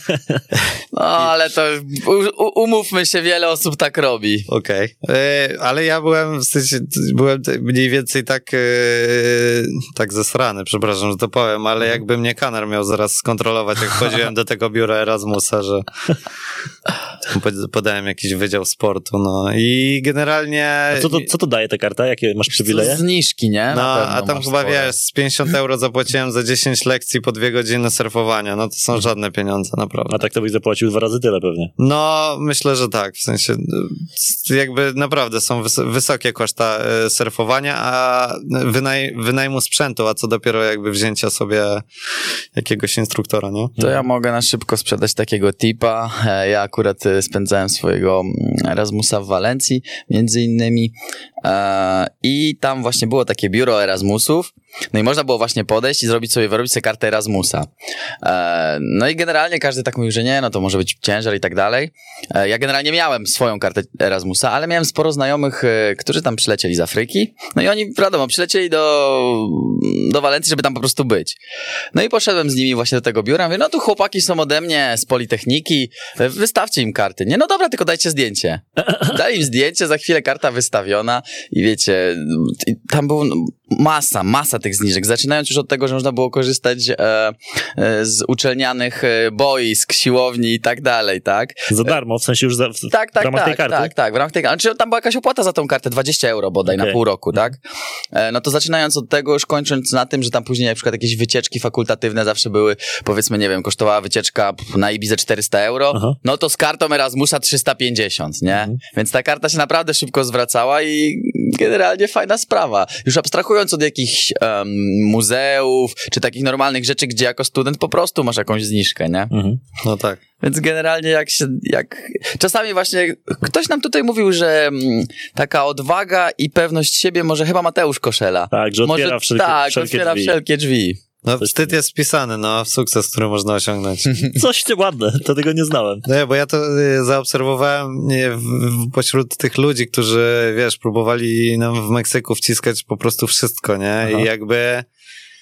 No, ale to u, umówmy się, wiele osób tak robi. Okej. E, Ale ja byłem w sensie, byłem mniej więcej tak e, tak zesrany, przepraszam, że to powiem, ale jakby mnie kanar miał zaraz skontrolować, jak wchodziłem do tego biura Erasmusa, że podałem jakiś wydział sportu, no i generalnie... A co to, co to daje ta karta? Jakie masz przywileje? Zniżki, nie? No, a tam chyba spore. wiesz, z 50 euro zapłaciłem za 10 lekcji po dwie godziny surfowania. No to są żadne pieniądze, naprawdę. A tak to byś zapłacił dwa razy tyle pewnie. No, myślę, że tak. W sensie, jakby naprawdę są wys- wysokie koszta y, surfowania, a wynaj- wynajmu sprzętu, a co dopiero jakby wzięcia sobie jakiegoś instruktora, nie? To ja mogę na szybko sprzedać takiego tipa. E, Ja akurat e, spędzałem swojego mm, Erasmusa w Walencji, między innymi. E, I tam właśnie było takie biuro Erasmusów. No i można było właśnie podejść i zrobić sobie, wyrobić sobie kartę Erasmusa. E, No i generalnie każdy tak mówił, że nie, no to może być ciężar i tak dalej. E, Ja generalnie miałem swoją kartę Erasmusa, ale miałem sporo znajomych, e, którzy tam przylecieli z Afryki. No i oni, wiadomo, przylecieli do, do Walencji, żeby tam po prostu być. No i poszedłem z nimi właśnie do tego biura. Mówię, no tu chłopaki są ode mnie z Politechniki, wystawcie im karty. Nie, no dobra, tylko dajcie zdjęcie. Dali im zdjęcie, za chwilę karta wystawiona i wiecie, tam było masa, masa tych zniżek. Zaczynając już od tego, że można było korzystać e, e, z uczelnianych e, boisk, siłowni i tak dalej, tak? Za darmo, w sensie już za, w, Tak, tak, w ramach tak, tej karty? tak, tak, w ramach tej karty. Znaczy, tam była jakaś opłata za tą kartę, 20 euro bodaj na Okej. pół roku, tak? E, No to zaczynając od tego, już kończąc na tym, że tam później na przykład jakieś wycieczki fakultatywne zawsze były, powiedzmy, nie wiem, kosztowała wycieczka na Ibizę 400 euro, Aha. no to z kartą Erasmusa 350, nie? Mhm. Więc ta karta się naprawdę szybko zwracała i generalnie fajna sprawa. Już abstrahując od jakichś em, muzeów, czy takich normalnych rzeczy, gdzie jako student po prostu masz jakąś zniżkę, nie? Mhm. No tak. Więc generalnie jak się, jak... Czasami właśnie ktoś nam tutaj mówił, że mm, taka odwaga i pewność siebie, może chyba Mateusz Koszela. Tak, że otwiera może, wszelkie, tak, wszelkie otwiera drzwi. wszelkie drzwi. No wstyd jest wpisany, no, sukces, który można osiągnąć. Coś ładne, to tego nie znałem. Nie, bo ja to y, zaobserwowałem pośród tych ludzi, którzy, wiesz, próbowali nam w Meksyku wciskać po prostu wszystko, nie? Aha. I jakby